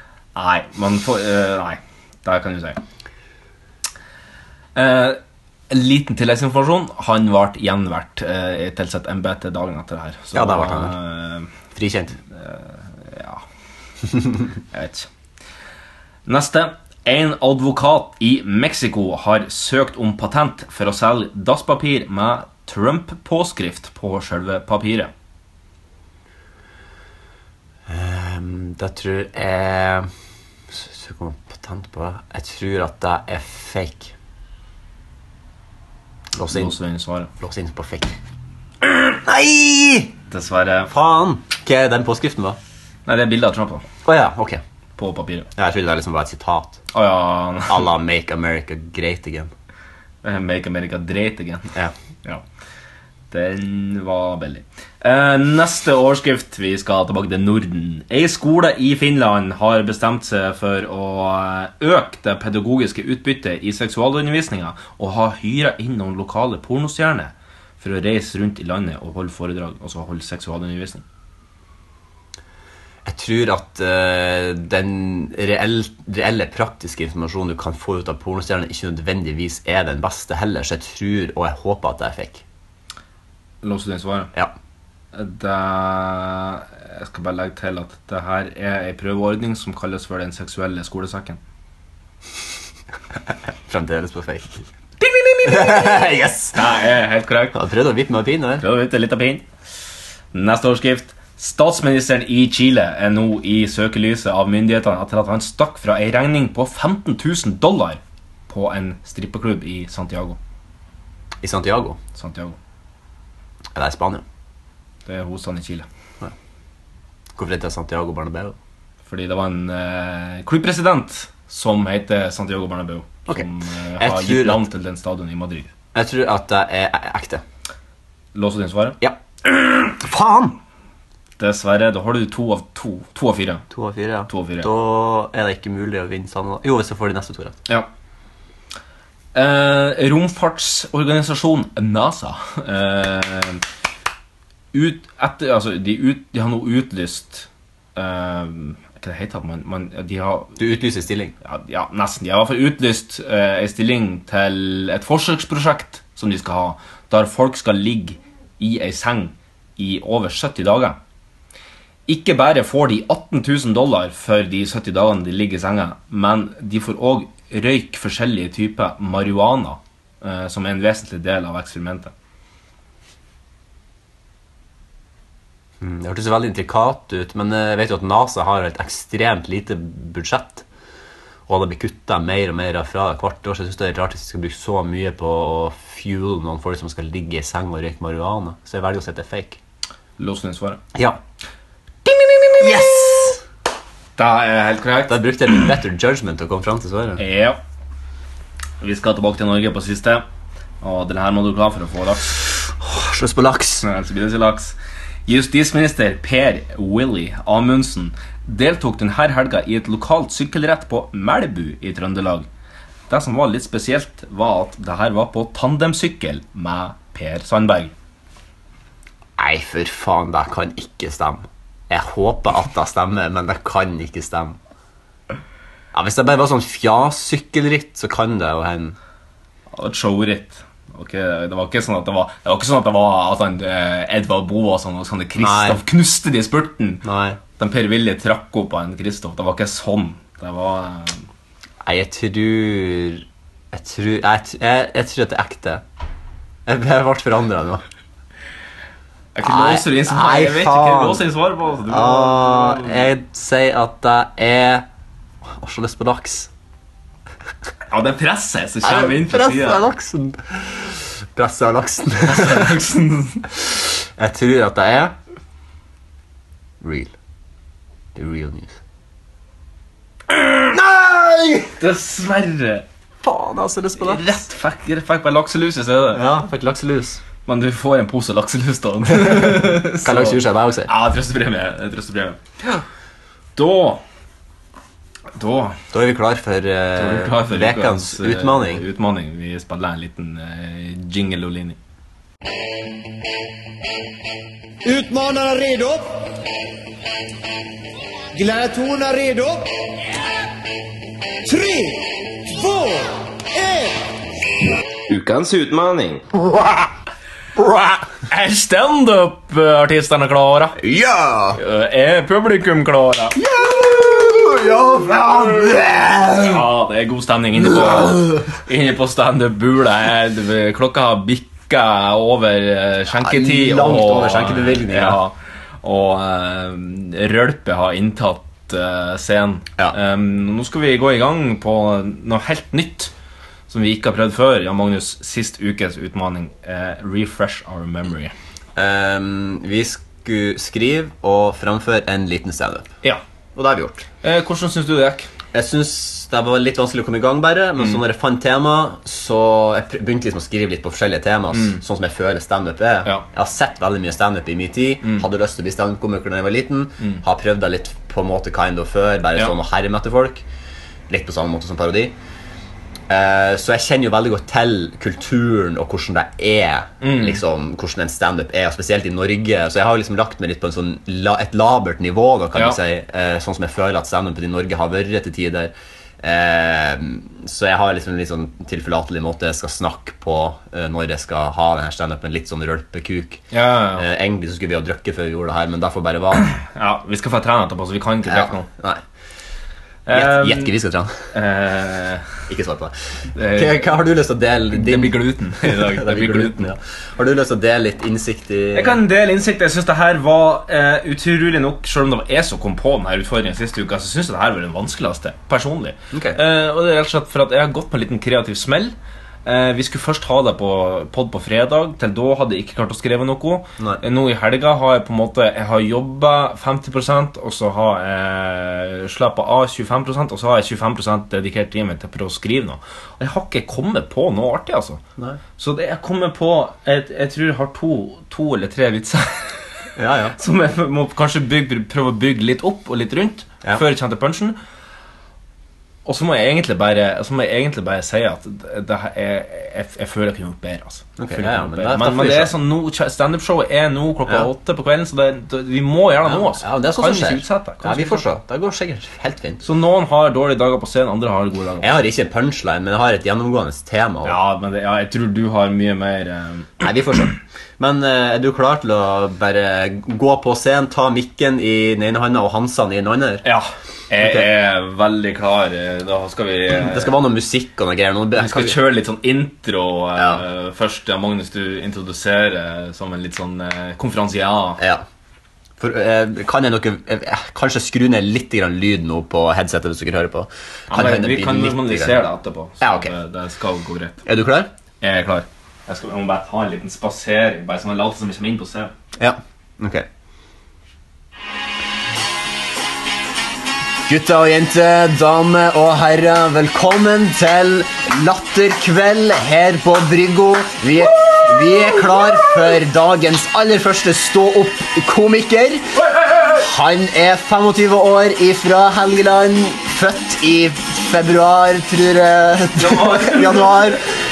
Nei, man får eh, Nei, det kan du si. Eh, en liten tilleggsinformasjon. Han ble gjenvert uh, til sitt embete dagen etter det her. Så, Ja, det ble han eh, Frikjent. ja. Jeg vet ikke. Neste. En advokat i Mexico har søkt om patent for å selge dasspapir med Trump-påskrift på selve papiret. Um, det tror jeg Søk om patent på det. Jeg tror at det er fake. Lås inn, Låser vi inn svaret. Lås inn på fake. Nei! Dessverre. Faen! Hva er den påskriften, da? Nei, det er bilde av Trump da, Å ja, ok. Ja, på papiret. Jeg trodde det liksom var et sitat. Å ja. À la Make America Great Again. Eh, Make America Great Again. Ja. Ja. Den var billig. Eh, neste overskrift. Vi skal tilbake til Norden. Ei skole i Finland har bestemt seg for å eh, øke det pedagogiske utbyttet i seksualundervisninga og har hyra inn noen lokale pornostjerner for å reise rundt i landet og holde foredrag, altså holde seksualundervisning. Jeg tror at eh, den reell, reelle praktiske informasjonen du kan få ut av pornostjerner, ikke nødvendigvis er den beste heller, så jeg tror og jeg håper at det er fake. Låser du inn svaret? Ja. Det, jeg skal bare legge til at det her er ei prøveordning som kalles for Den seksuelle skolesekken. Fremdeles på fake. yes! Det er helt korrekt. Jeg har prøvd å vippe meg av pinnen der. Prøv ut litt av pinn. Neste overskrift. Statsministeren i Chile er nå i søkelyset av myndighetene etter at han stakk fra ei regning på 15 000 dollar på en strippeklubb i Santiago. I Santiago. Santiago. Eller i Spania. Det er hovedstaden i Chile. Hvorfor heter det Santiago Bernabeu? Fordi det var en eh, klubbpresident som heter Santiago Bernabeu. Ok. Som eh, Jeg har tror at- gitt navn til den stadion i Madrid. Jeg tror at det er e- ekte. Låser du inn svaret? Ja. Faen! Dessverre. Da har du to av to. To av fire. To av fire, ja. To av fire. Da er det ikke mulig å vinne Sanna. Jo, så får de neste to rett. Ja. Eh, romfartsorganisasjon NASA eh, ut, etter, altså, de, ut, de har nå utlyst eh, Hva det heter det? Man, man, de har Du utlyser stilling. ja, ja, nesten. De har i hvert fall utlyst eh, en stilling til et forsøksprosjekt som de skal ha, der folk skal ligge i ei seng i over 70 dager. Ikke bare får de 18 000 dollar for de 70 dagene de ligger i senga, men de får òg røyk forskjellige typer marihuana, eh, som er en vesentlig del av eksperimentet. Mm, Det hørtes veldig intrikat ut, men eh, jeg vet jo at NASA har et ekstremt lite budsjett. Og det blir kutta mer og mer fra hvert år, så jeg synes det er rart hvis de skal bruke så mye på å fuel noen folk som skal ligge i seng og røyke marihuana. Så jeg velger å si at det er fake. Låsen din svaret. Ja. Yes! Det er helt korrekt. Da brukte jeg litt better judgment til å komme fram til svaret. Ja. Vi skal tilbake til Norge på siste, og den her må du være klar for å få laks. Slåss på laks. Nei, så blir det ikke laks. Justisminister Per Willy Amundsen deltok denne helga i et lokalt sykkelrett på Melbu i Trøndelag. Det som var litt spesielt, var at det her var på tandemsykkel med Per Sandberg. Nei, for faen, det kan ikke stemme. Jeg håper at det stemmer, men det kan ikke stemme. Ja, Hvis det bare var sånn fjas-sykkelritt, så kan det jo hende. Det var et showritt. Ok, det var ikke sånn at det var, det var ikke sånn at det var at han, eh, Edvard Boasson og sånne Kristoff Nei. knuste de i spurten. Nei. Den Per Willy trakk opp av en Kristoff. Det var ikke sånn. Det var... eh, Nei, jeg tror Jeg tror, jeg, t- jeg, jeg tror at det er ekte. Jeg, jeg ble forandra nå. Jeg kan Nei, låse det inn som nei, Jeg vet ikke hva faen. jeg låser inn svaret på. altså. Du må- Ah, jeg sier at det er Åh, Jeg har så lyst på laks. Ja, det er presset som kommer inn på Presset av sida. laksen. Presset av laksen. jeg tror at det er real. The real news. Nei! Dessverre. Faen, jeg har så lyst på laks. Rett fikk, rett fikk bare lakselus i stedet. Ja, fikk lakselus. Men du får en pose lakselus, da. Kan Så- lakselus jeg også si? Ja, trøstepremie. eh, trøstepremie. Da Da Da er vi klar for er vi klar for eh, ukas, ukens eh, utfordring. utmaning. Vi spiller en liten eh, jingle og linje. Utmanaren redo? Gladiatorerna redo? Tre, två, ett! Ukens utmaning. Er standup-artistene klare? Eh, Ja! Er publikum klare? Ja, det er god stemning inne på, inne på standup-bula. her. Det- Klokka har bikka over eh, skjenketid. Ja, langt og- over skjenkebevilgningen, ja. Ja, og eh, rølpe har inntatt eh, scenen. Ja. Eh, nå skal vi gå i gang på noe helt nytt som vi ikke har prøvd før. Jan Magnus, sist ukes utfordring. refresh our memory. Ehm, vi skulle skrive og fremføre en liten standup. Ja. Og det har vi gjort. Eh, hvordan syns du det gikk? Jeg synes Det var litt vanskelig å komme i gang, bare men Mm. så når jeg fant tema, så jeg pr- begynte liksom å skrive litt på forskjellige tema. s- Sånn som jeg føler standup er. Mm. Ja. Mm. Jeg har sett veldig mye standup i min tid. Hadde lyst til å bli standup-komiker da jeg var liten. Har prøvd det litt på en måte kind of før, bare Ja. sånn å herme etter folk. Litt på samme måte som parodi. Eh, så jeg kjenner jo veldig godt til kulturen og hvordan det er. Mm. Liksom, hvordan en standup er, og spesielt i Norge. Så jeg har jo liksom lagt meg litt på en sånn, la, et labert nivå, da, kan Ja. du si. Eh, sånn som jeg føler at standupen i Norge har vært til tider. Eh, så jeg har liksom en litt sånn tilforlatelig måte jeg skal snakke på eh, når jeg skal ha denne standupen. Litt sånn rølpekuk. Ja, ja, ja. Eh, egentlig så skulle vi ha drukket før vi gjorde det her, men det får bare være. Ja, Vi skal få trene etterpå, så vi kan ikke Ja, drikke nå. nei. Gjett Um, gjett hva vi skal trene. Eh, Ikke svar på det. Det- Hva, hva har du lyst til å dele? Eh, din- Det blir gluten i dag. det blir gluten, ja. Har du lyst til å dele litt innsikt i Jeg kan dele innsikt. Jeg syns det her var eh, utrolig nok Selv om det var jeg som kom på denne utfordringen siste uka, så syns jeg det her var den vanskeligste. Personlig. Ok. Eh, og det er rett og slett for at jeg har gått på en liten kreativ smell. Eh, vi skulle først ha det på pod på fredag. Til da hadde jeg ikke klart å skrive noe. Nei. Eh, Nå i helga har jeg på en måte Jeg har jobba 50 og så har jeg slappa av 25 og så har jeg 25 dedikert tiden min til å prøve å skrive noe. Og jeg har ikke kommet på noe artig, altså. Nei. Så det, jeg kommer på Jeg, jeg tror jeg har to, to eller tre vitser Ja, ja. som jeg må kanskje bygge, prøve å bygge litt opp og litt rundt Ja. før jeg kommer til punchen. Og så må jeg egentlig bare, så må jeg egentlig bare si at det, det her er, jeg, jeg føler jeg kunne gjort bedre. Altså. Jeg Ok, føler jeg kunne ja, ja, gjort men bedre. da- da men, får vi men det er se. sånn nå, standup-showet er nå klokka Ja. åtte på kvelden, så det, det, vi må gjøre det nå. Altså. Ja, men det er sånn kan som skjer. ikke utsette. kan Ja, vi ikke får utsette. se. Det går sikkert helt fint. Så noen har dårlige dager på scenen, andre har gode dager. Jeg har ikke punchline, men jeg har et gjennomgående tema. og- Ja, men det, ja, jeg tror du har mye mer eh, Nei, vi får se. Men eh, er du klar til å bare gå på scenen, ta mikken i den ene handa og Hansan i den andre? Ja. Jeg Ok. er veldig klar. eh, Da skal vi eh, Det skal være noe musikk og noe greier. Noe, Vi skal kjøre litt sånn intro eh, Ja. først. Ja, Magnus, du introduserer som en litt sånn eh, konferansier. Ja. For, eh, kan jeg noe, eh, kanskje skru ned litt grann lyd nå på headsetet hvis dere hører på? Ja, men hende vi bli kan litt normalisere grann- det etterpå. Så Ja, ok. det, det skal gå greit. Er du klar? Jeg er klar. Jeg, skal, jeg må bare ta en liten spasering. Bare sånn late som vi kommer inn på scenen. Ja. Ok. Gutter og jenter, damer og herrer, velkommen til Latterkveld her på Bryggo. Vi er, vi er klar for dagens aller første stå-opp-komiker. Han er 25 år ifra Helgeland, født i februar, tror jeg. Januar.